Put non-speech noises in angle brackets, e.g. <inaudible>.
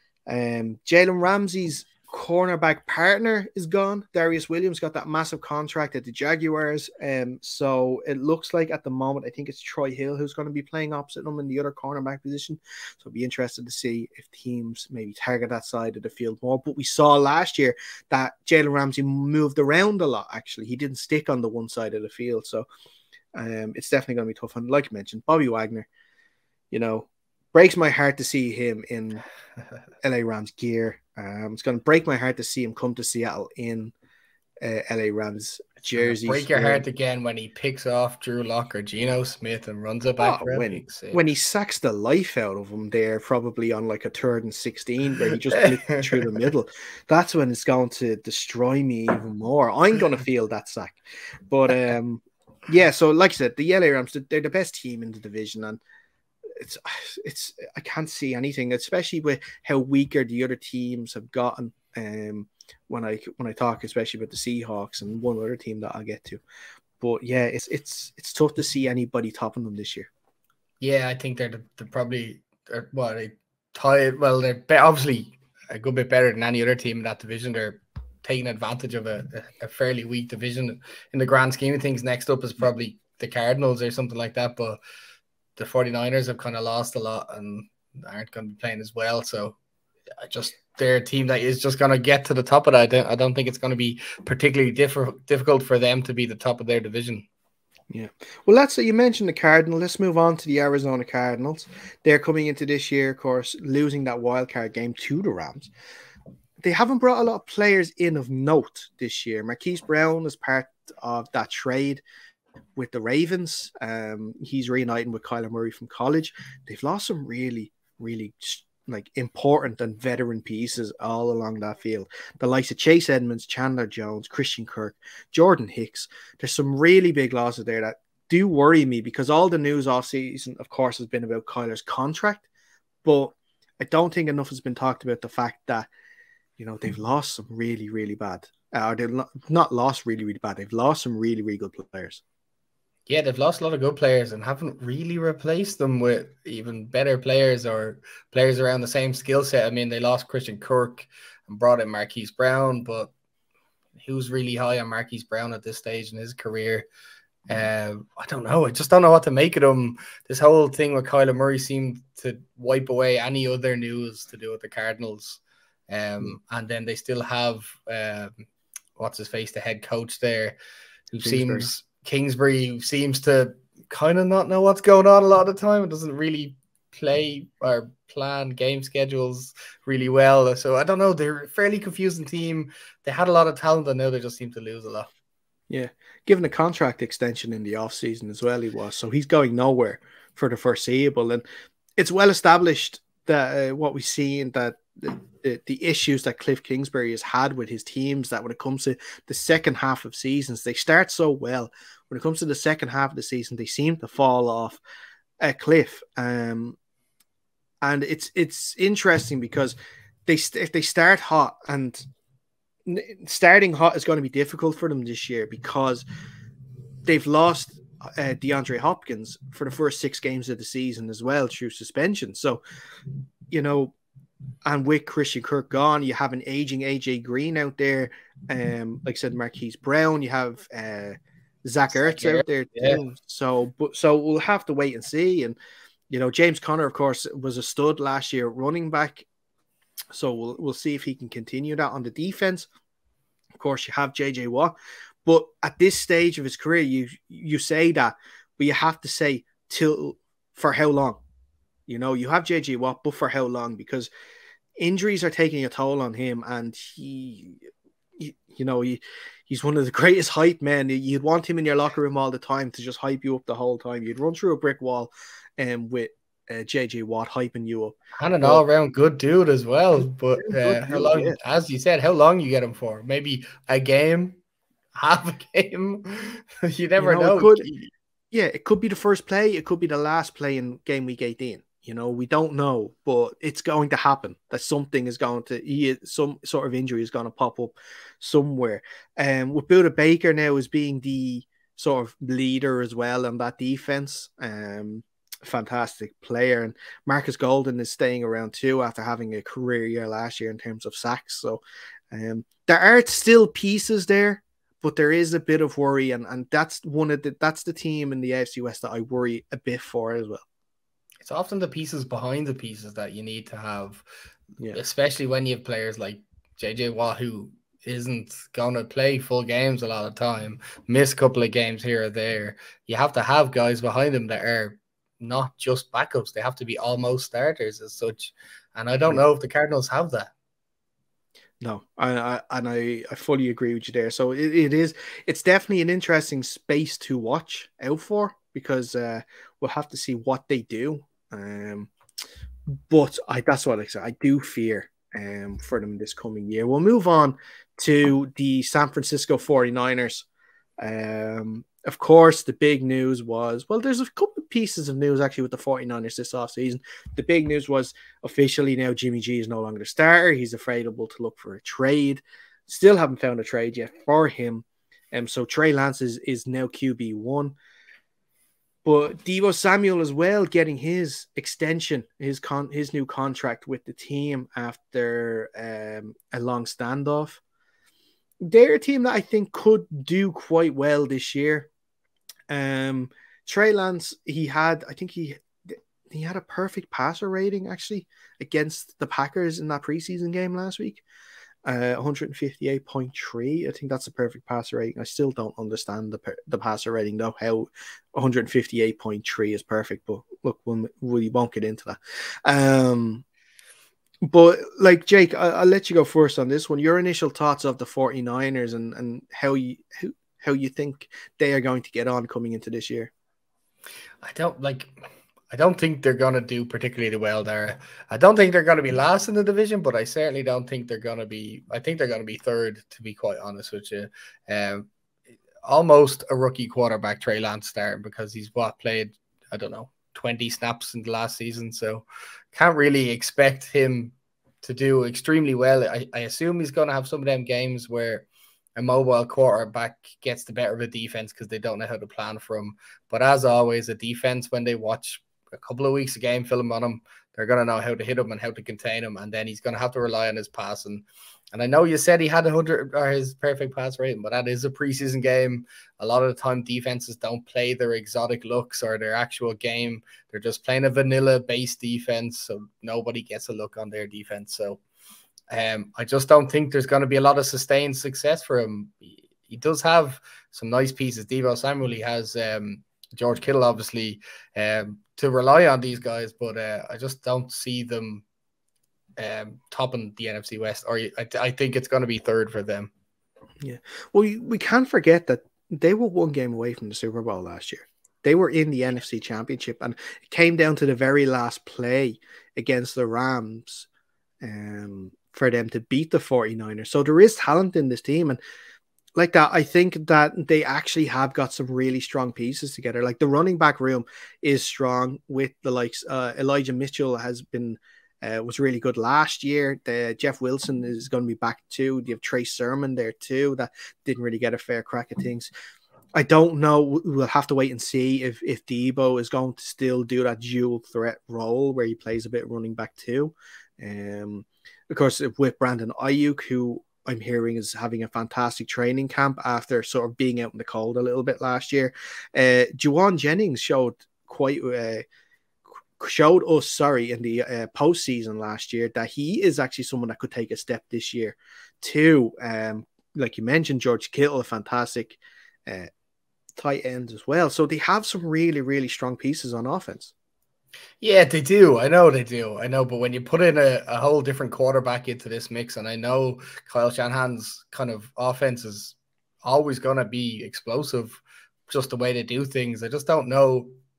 Um, Jalen Ramsey's cornerback partner is gone. Darious Williams got that massive contract at the Jaguars. Um, so it looks like at the moment, I think it's Troy Hill who's going to be playing opposite him in the other cornerback position. So I'll be interested to see if teams maybe target that side of the field more. But we saw last year that Jalen Ramsey moved around a lot, actually. He didn't stick on the one side of the field. So um, it's definitely going to be tough. And like you mentioned, Bobby Wagner, you know, breaks my heart to see him in <laughs> LA Rams gear. Um, it's going to break my heart to see him come to Seattle in uh, LA Rams jersey. Break your heart again when he picks off Drew Lock or Geno Smith and runs it back. Oh, when, when he sacks the life out of him there, probably on like a third and 16, where he just blitzed through the <laughs> middle. That's when it's going to destroy me even more. I'm going to feel that sack. But um, yeah, so like I said, the LA Rams, they're the best team in the division. And it's <sighs> it's I can't see anything, especially with how weaker the other teams have gotten. Um, when I when I talk, especially about the Seahawks and one other team that I'll get to, but yeah, it's it's it's tough to see anybody topping them this year. Yeah, I think they're, the, they're probably they're, well they well they're obviously a good bit better than any other team in that division. They're taking advantage of a, a, fairly weak division in the grand scheme of things. Next up is probably the Cardinals or something like that, but the 49ers have kind of lost a lot and aren't going to be playing as well. So I just they're a team that is just going to get to the top of that. I don't, I don't think it's going to be particularly diff- difficult for them to be the top of their division. Yeah. Well, that's you mentioned the Cardinals. Let's move on to the Arizona Cardinals. They're coming into this year, of course, losing that wild card game to the Rams. They haven't brought a lot of players in of note this year. Marquise Brown is part of that trade with the Ravens. Um, he's reuniting with Kyler Murray from college. They've lost some really, really like important and veteran pieces all along that field. The likes of Chase Edmonds, Chandler Jones, Christian Kirk, Jordan Hicks. There's some really big losses there that do worry me because all the news off season, of course, has been about Kyler's contract, but I don't think enough has been talked about the fact that you know they've lost some really, really bad. Uh, they've not lost really, really bad. They've lost some really, really good players. Yeah, they've lost a lot of good players and haven't really replaced them with even better players or players around the same skill set. I mean, they lost Christian Kirk and brought in Marquise Brown, but who's really high on Marquise Brown at this stage in his career? Uh, I don't know. I just don't know what to make of him. This whole thing with Kyler Murray seemed to wipe away any other news to do with the Cardinals. Um, and then they still have um, what's his face, the head coach there, who Kingsbury. seems Kingsbury seems to kind of not know what's going on a lot of the time. It doesn't really play or plan game schedules really well. So I don't know. They're a fairly confusing team. They had a lot of talent, I know they just seem to lose a lot. Yeah, given a contract extension in the off season as well, he was so he's going nowhere for the foreseeable, and it's well established that uh, what we see in that the, the issues that Cliff Kingsbury has had with his teams that when it comes to the second half of seasons, they start so well. When it comes to the second half of the season, they seem to fall off a cliff. Um, and it's it's interesting because they if they start hot and starting hot is going to be difficult for them this year because they've lost uh, DeAndre Hopkins for the first six games of the season as well through suspension. So, you know, and with Christian Kirk gone, you have an aging AJ Green out there. Um, like I said, Marquise Brown. You have uh, Zach Ertz out there yeah. too. So, but so we'll have to wait and see. And you know, James Conner, of course, was a stud last year running back. So we'll we'll see if he can continue that on the defense. Of course, you have JJ Watt, but at this stage of his career, you you say that, but you have to say till for how long you know, you have JJ Watt, but for how long? Because injuries are taking a toll on him, and he, he you know, he, he's one of the <laughs> greatest hype men. You'd want him in your locker room all the time to just hype you up the whole time. You'd run through a brick wall, um, with uh, JJ Watt hyping you up. And an all around good dude as well. But uh, how long, yeah. as you said, how long you get him for? Maybe a game, <laughs> half a game. <laughs> you never you know. know. It could, yeah, it could be the first play. It could be the last play in game week 18. You know, we don't know, but it's going to happen. That something is going to some sort of injury is going to pop up somewhere. And um, with Budda Baker now as being the sort of leader as well on that defense. Um, fantastic player. And Marcus Golden is staying around too after having a career year last year in terms of sacks. So um, there are still pieces there, but there is a bit of worry, and, and that's one of the that's the team in the AFC West that I worry a bit for as well it's often the pieces behind the pieces that you need to have, yeah. especially when you have players like JJ Watt who isn't going to play full games a lot of time, miss a couple of games here or there. You have to have guys behind them that are not just backups; they have to be almost starters as such. And I don't know if the Cardinals have that. No, I, I and I, I fully agree with you there. So it, it is it's definitely an interesting space to watch out for because uh, we'll have to see what they do um, but I that's what I said. I do fear um, for them this coming year. We'll move on to the San Francisco 49ers. Um, of course, the big news was well, there's a couple of pieces of news actually with the 49ers this offseason. The big news was officially now Jimmy G is no longer the starter. He's available to look for a trade. Still haven't found a trade yet for him. Um, so Trey Lance is, is now QB1. But Deebo Samuel as well getting his extension, his con his new contract with the team after um, a long standoff. They're a team that I think could do quite well this year. Um, Trey Lance, he had, I think he he had a perfect passer rating actually against the Packers in that preseason game last week. Uh, 158.3. I think that's a perfect passer rating. I still don't understand the the passer rating though. How 158.3 is perfect, but look, we'll, we won't get into that. Um, but like Jake, I, will let you go first on this one. Your initial thoughts of the 49ers and and how you how, how you think they are going to get on coming into this year. I don't like I don't think they're going to do particularly well there. I don't think they're going to be last in the division, but I certainly don't think they're going to be. I think they're going to be third, to be quite honest with you. Um, almost a rookie quarterback, Trey Lance, starting because he's what played. I don't know, twenty snaps in the last season, so can't really expect him to do extremely well. I, I assume he's going to have some of them games where a mobile quarterback gets the better of a defense because they don't know how to plan for him. But as always, a defense when they watch a couple of weeks of game film on him. They're going to know how to hit him and how to contain him, and then he's going to have to rely on his passing. And I know you said he had a hundred or his perfect pass rating, but that is a preseason game. A lot of the time, defenses don't play their exotic looks or their actual game. They're just playing a vanilla base defense, so nobody gets a look on their defense. So, um, I just don't think there's going to be a lot of sustained success for him. He, he does have some nice pieces. Deebo Samuel, he has um, George Kittle, obviously, um, to rely on these guys, but uh, I just don't see them um, topping the NFC West. Or I, I think it's going to be third for them. Yeah. Well, we can't forget that they were one game away from the Super Bowl last year. They were in the NFC Championship, and it came down to the very last play against the Rams um, for them to beat the 49ers. So there is talent in this team. And like that, I think that they actually have got some really strong pieces together. Like the running back room is strong with the likes. Uh, Elijah Mitchell has been uh, was really good last year. The Jeff Wilson is going to be back too. You have Trey Sermon there too. That didn't really get a fair crack at things. I don't know. We'll have to wait and see if if Deebo is going to still do that dual threat role where he plays a bit running back too. Um, of course, with Brandon Aiyuk, who I'm hearing is having a fantastic training camp after sort of being out in the cold a little bit last year. Uh, Jauan Jennings showed quite uh, showed us, sorry, in the uh, postseason last year that he is actually someone that could take a step this year too. Um, like you mentioned, George Kittle, a fantastic uh, tight end as well. So they have some really, really strong pieces on offense. Yeah, they do. I know they do. I know, but when you put in a, a whole different quarterback into this mix, and I know Kyle Shanahan's kind of offense is always going to be explosive, just the way they do things. I just don't know.